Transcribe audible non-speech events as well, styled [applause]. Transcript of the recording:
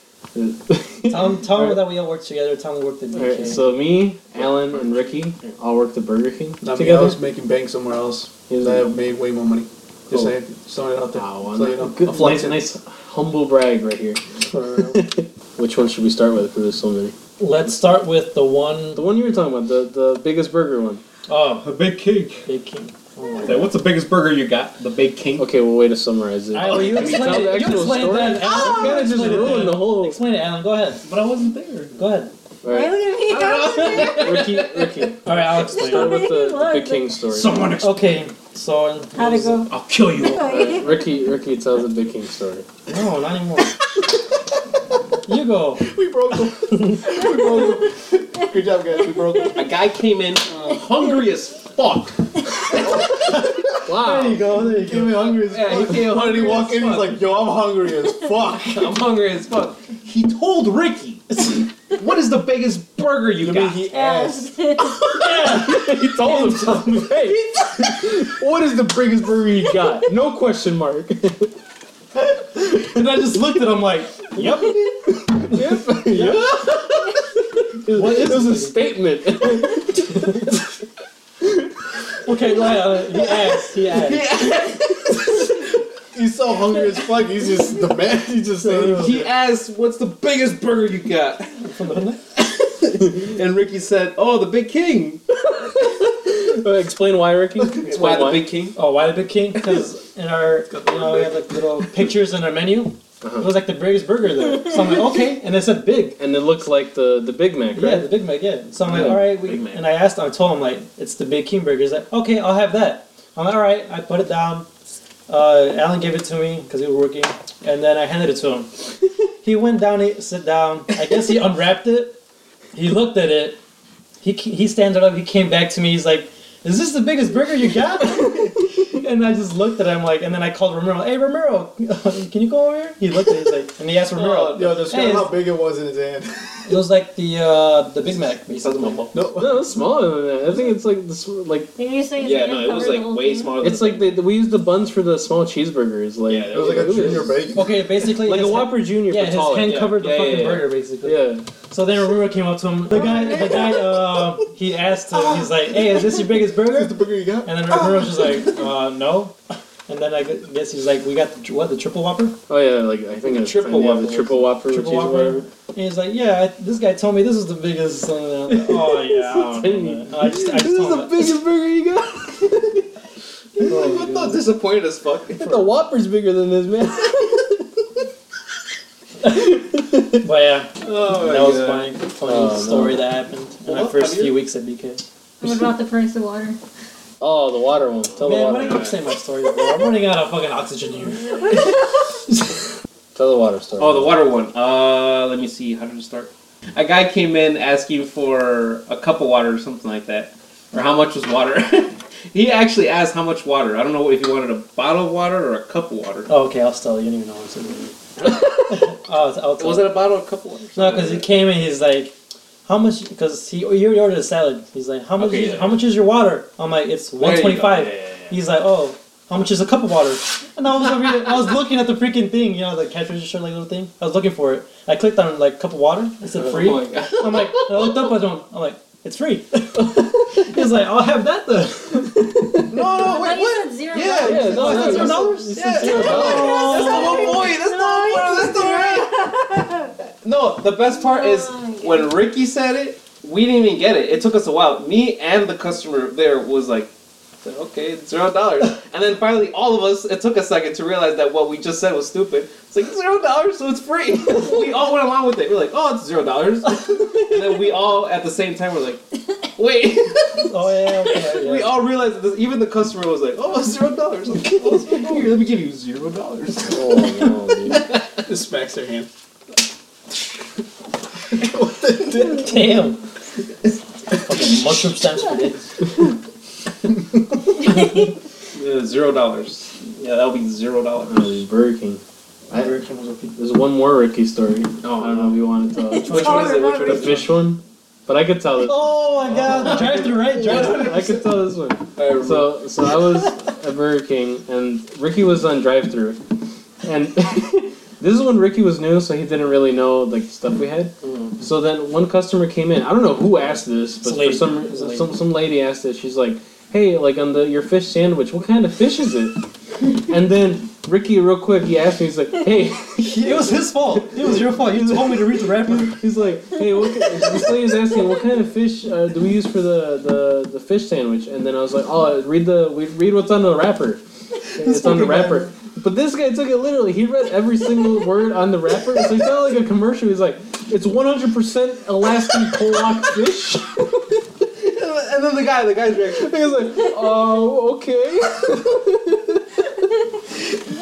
Tell him, tell him Alright. that we all work together. Tell him we worked at [laughs] All right, BK. so me, Alan, and Ricky all worked at Burger King Not me, I together. was making bank somewhere else. He was- I made way more money. Just Cool. saying, just throwing it out there. Wow, so, I'm- you know, good- I'm nice, flexing. nice humble brag right here. [laughs] Which one should we start with? Because there's so many. Let's start with the one. The one you were talking about, the, the biggest burger one. Oh, A big cake. Big King. What's the biggest burger you got? The big king. Okay, well, way to summarize it. All right, well, you Can we tell explain the it. You actual explain it story? Ah, then. Alan. You kind of just Explain it ruined then. the whole. Explain it, Alan. Go ahead. But I wasn't there. Go ahead. All Why right, look at me? [laughs] Ricky, Ricky, All right, I'll explain. start with the, the Big King story. Someone explain. Okay, so How'd it go? I'll [laughs] kill you. All right, Ricky, Ricky tells the Big King story. No, not anymore. you go. We broke them. [laughs] we broke them. Good job, guys. We broke them. A guy came in Oh. hungry as fuck. Wow. go. There you go. Came in hungry as Yeah, he fuck. came Why did he hungry walk as in? He's fuck. like, yo, I'm hungry as fuck. I'm hungry as fuck. He told Ricky, "What is the biggest burger you You mean got?" he asked? Yes. That's He told him, hey, [laughs] what is the biggest burger you got? No question [laughs] mark. And I just looked at him like, yep. Yep. yep. What is this? is a statement. [laughs] Okay, go ahead. Alan. He asked. He asked. He's so hungry as fuck. He's just the man. [laughs] He's just saying. He asked, "What's the biggest burger you got?" and Ricky said, "Oh, the Big King." Uh, Explain why, Ricky. Explain Why the Big King? Oh, why the Big King? Because in our, you know, we had like little pictures in our menu. Uh-huh. It was like the biggest burger there. So I'm like, okay, and it said big. And it looked like the, the Big Mac, Yeah, right? the Big Mac. Yeah. So I'm like, Yeah, all right, we, Big Mac. and I asked, I told him like, it's the Big King burger. He's like, okay, I'll have that. I'm like, all right, I put it down. Uh, Alan gave it to me because he was working, and then I handed it to him. he went down, he sit down. I guess he unwrapped it. He looked at it. He ca- he stands up. He came back to me. He's like, is this the biggest burger you got? [laughs] and I just looked at him like, and then I called Romero. Hey Romero, [laughs] can you go over here? He looked at. It, he's like, and he asked Romero. Yo, describe Hey, how it's- big it was in his hand. [laughs] It was like the uh, the Big Mac. He says, "Mumble." No, No, it's smaller than that. I think it's like the, sm- like Did you say it's Yeah, like no, a it was covered like little way thing? smaller. it's like they, we use the buns for the small cheeseburgers. Like Yeah, it was like a look at junior this. bacon. Okay, basically, like a his Whopper Junior Yeah, for his taller. hand covered the Yeah, yeah, fucking yeah. burger, basically. yeah. So then Ruru came up to him. The guy, the guy, uh, he asked him. He's like, "Hey, is this your biggest That's burger?" [laughs] the burger you got? And then Ruru was just like, uh, "No." And then I gu- guess he's like, "We got the, tr- what the triple whopper?" Oh yeah, like I think The it's- triple yeah, the whopper. triple whopper, Triple cheese whopper. whatever. And he's like, "Yeah, I, this guy told me this is the biggest." uh, oh yeah. I don't know, man. [laughs] I just, I just This is told the him. biggest burger you got. [laughs] I'm not disappointed as [laughs] fuck. the Whopper's bigger than this, man. that. But yeah, Oh, that was yeah. funny, funny Oh, no. story that happened in Well, my first have you- few weeks at BK. What about the price of [laughs] water? [laughs] Oh, the water one. Tell Man, the why do water. you keep saying my story? Bro? I'm running out of fucking oxygen here. Oh, Tell the water story. Oh, the water one. Uh, let me see. How did it start? A guy came in asking for a cup of water or something like that, or how much was water. [laughs] he actually asked how much water. I don't know if he wanted a bottle of water or a cup of water. [laughs] Oh, okay, I'll tell you. You don't even know what's in there. [laughs] I'll, Oh, I'll tell Was you. it a bottle or a cup of water? No, because he came and he's like, "How much?" Because he, he already ordered a salad. He's like, "How much? Okay, is, yeah. How much is your water?" I'm like, "It's There you go. 125." Yeah, yeah, yeah. He's like, "Oh, how much is a cup of water?" And I was over here, I was looking at the freaking thing, you know, the cash register like little thing. I was looking for it. I clicked on like cup of water. It said free. Oh my god. I'm like, I looked up at him. I'm like, It's free. [laughs] He's like, I'll have that then. No, no, [laughs] But wait, you what? said zero. Yeah, dollars. yeah, no, no, it's no, zero no. [laughs] dollars. Yeah, It's Oh. zero dollars. yeah, That's the whole [laughs] point. That's the whole point. That's the right. No, the best part is Oh my God. when Ricky said it, we didn't even get it. It took us a while. Me and the customer there was like, okay, zero [laughs] dollars. and then finally, all of us, it took a second to realize that what we just said was stupid. It's like, zero dollars, so it's free. [laughs] we all went along with it. We're like, oh, it's zero dollars. and then we all, at the same time, were like, wait. [laughs] Oh yeah, [laughs] okay. yeah. we all realized that this, even the customer was like, oh, it's zero dollars. Okay, well, it's free. Here, let me give you zero dollars. Oh, no, [laughs] dude. This smacks their hand. Damn. Fucking mushroom stamps for days. Yeah, Uh, zero dollars. Yeah, that'll be zero dollars. Oh, Burger King. I, Burger King was okay. there's one more Ricky story. Oh, I don't know if you want to Which Uh, tell one is it? Which one the is it? fish one, but I could [laughs] tell it. Oh my god. Drive through, right? Drive through. I could tell this one. So, So, so I was at Burger King, and Ricky was on drive-through, and [laughs] this is when Ricky was new, so he didn't really know like the stuff we had. So then one customer came in. I don't know who asked this, It's a but for Mm-hmm. lady. some It's a lady. some some lady asked it. She's like, "Hey, like on the your fish sandwich, what kind of fish is it?" [laughs] and then Ricky, real quick, he asked me. He's like, "Hey." It was his fault. It was your fault. You told me to read the wrapper. He's like, hey, what, ki- [laughs] this lady's asking, what kind of fish uh, do we use for the, the, the fish sandwich? And then I was like, oh, read the we read what's on the wrapper. [laughs] It's on the wrapper. But this guy took it literally. He read every single word on the wrapper. So he sounded like a commercial. He's like, it's 100% Alaskan pollock fish. and then the guy, the guy's reaction. He was like, oh, okay. [laughs] [laughs] I